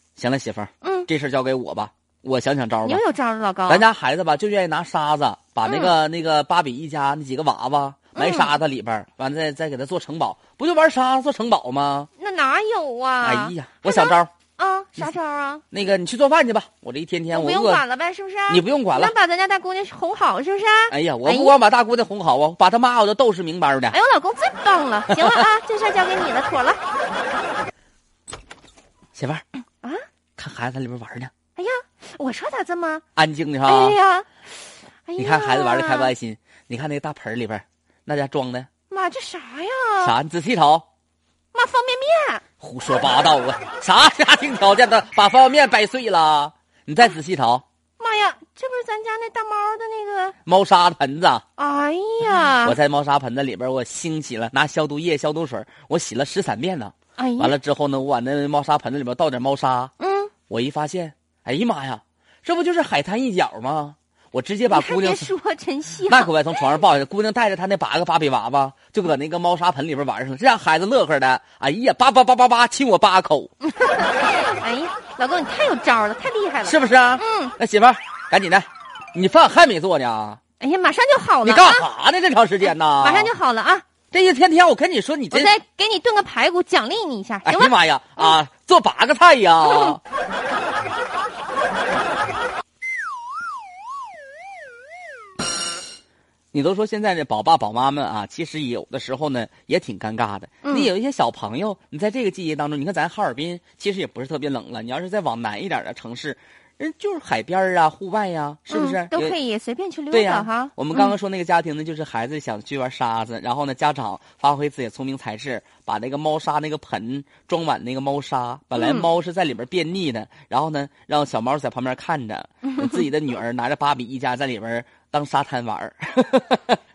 行了，媳妇儿，嗯，这事儿交给我吧，我想想招儿你吧又。有招了，老高。咱家孩子吧，就愿意拿沙子把那嗯个、那个芭比一家那几个娃娃埋沙子里边儿，完了再再给他做城堡，不就玩沙子做城堡吗？那哪有啊？哎呀，我想招儿，啊，啥招啊？那个你去做饭去吧，我这一天天哎不我用饿，管了呗，是不是？你不用管了那。把咱家大姑娘哄好，是不是？哎呀，我不光把大姑娘哄好啊，把她妈我都逗是明白的哎。呦，老公最棒了！行了啊，这事儿交给你了，妥了。媳妇儿啊，看孩子在里边玩呢，哎呀，我说咋这么？安静的哈哎。呀，哎呀，啊你看孩子玩的开不开？心？你看那个大盆儿里边儿，那家装的妈，这啥呀？啥？你仔细瞅，妈，方便面。胡说八道啊！啥家庭条件的，把方便面掰碎了？你再仔细瞅，妈呀，这不是咱家那大猫的那个？猫砂盆子，哎呀我，在猫砂盆子里边儿我清洗了，拿消毒液、消毒水儿，我洗了十三遍呢。哎呀，完了之后呢，我往那猫砂盆子里边倒点猫砂，嗯，我一发现，哎呀妈呀，这不就是海滩一角吗？我直接你把还姑娘别说，真像。那可把从床上抱下来，姑娘带着她那八个芭比娃娃，就搁那个猫砂盆里边玩上了，这让孩子乐呵的。哎呀，叭叭叭叭叭，亲我八口，嗯哎呀，老公你太有招了，太厉害了。是不是啊？嗯，那媳妇儿，赶紧的，你饭还没做呢？哎呀，马上就好了。啊你干啥呢？这长时间呢？马上就好了啊！这一天天，我跟你说，你我这，再给你炖个排骨奖励你一下，哎行呀吗？妈呀啊，做八个菜呀！ 嗯你都说现在这宝爸宝妈们啊，其实有的时候呢也挺尴尬的。嗯你有一些小朋友，你在这个季节当中，你看咱哈尔滨其实也不是特别冷了。你要是再往南一点的城市，人就是海边儿啊、户外呀、是不是？嗯都有可以随便去溜对达呀、哈。我们刚刚嗯说那个家庭呢，就是孩子想去玩沙子，然后呢，家长发挥自己的聪明才智，把那个猫砂那个盆装满那个猫砂。本来嗯猫是在里边便溺 的，然后呢，让小猫在旁边看着，自己的女儿拿着芭比一家在里边当沙滩玩 儿。